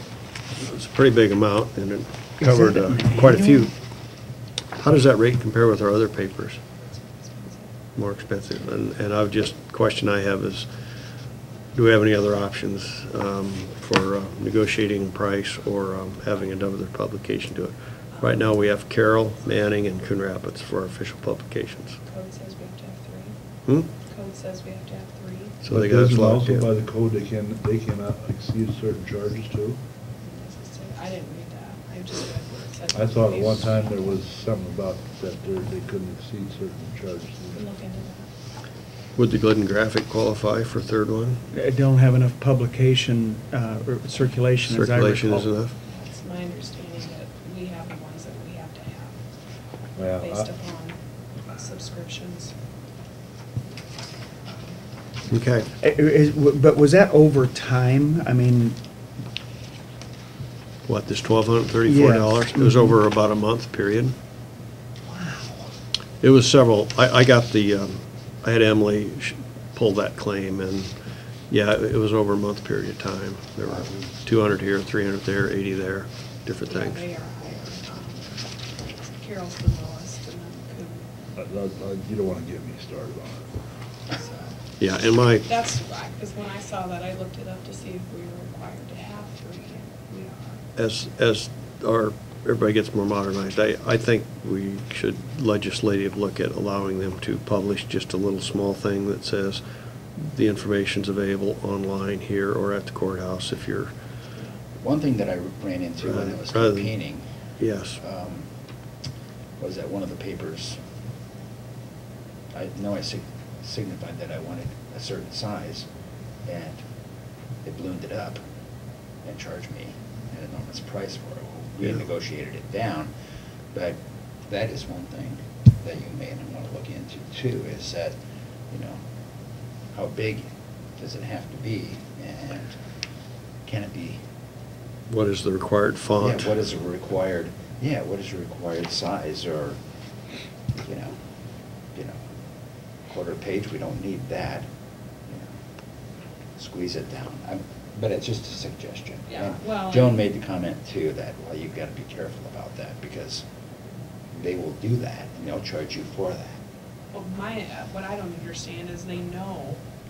it's a pretty big amount, and it covered uh, quite a few. How does that rate compare with our other papers? More expensive, and, and I've just, question I have is, do we have any other options um, for uh, negotiating price or um, having another publication do it? Right now, we have Carroll, Manning, and Coon Rapids for our official publications. Code says we have to have three. Hmm? Code says we have to have three. So they But got us doesn't locked Also in. by the code, they can, they cannot exceed certain charges too. I didn't read that. I just read what it said. I thought at one time there was something about that there, they couldn't exceed certain charges. Look into that. Would the Glidden Graphic qualify for third one? I uh, don't have enough publication, uh, or circulation as I recall. Circulation is enough? It's my understanding that we have the ones that we have to have. Well, Based I- upon subscriptions. Okay. Uh, I- is- But was that over time? I mean, What, this twelve hundred and thirty-four dollars? Yes. It was over about a month period. It was several, I, I got the, um, I had Emily sh- pull that claim and, yeah, it it was over a month period of time. There were two hundred here, three hundred there, eighty there, different Yeah, They things. are higher. Um, Carol's the lowest and then I- I- I- uh, You don't want to get me started on it. Coon, so. Yeah, and my, That's, because when I saw that, I looked it up to see if we were required to have three, and we are. as, as our, everybody gets more modernized, I, I think we should legislative look at allowing them to publish just a little small thing that says, the information's available online here or at the courthouse if you're, One thing that I ran into when I was Rather than- campaigning yes. um, was that one of the papers, I know I sig- signified that I wanted a certain size, and it ballooned it up and charged me an enormous price for it. We Yeah. negotiated it down, but that is one thing that you may want to look into too, is that, you know, how big does it have to be, and can it be What is the required font? yeah, what is a required, yeah, what is your required size or, you know, you know, quarter page, we don't need that. you know. Squeeze it down. I'm- But it's just a suggestion. Yeah, And well, Joan and- made the comment too that, well, you've got to be careful about that because they will do that and they'll charge you for that. Well, my, uh, what I don't understand is they know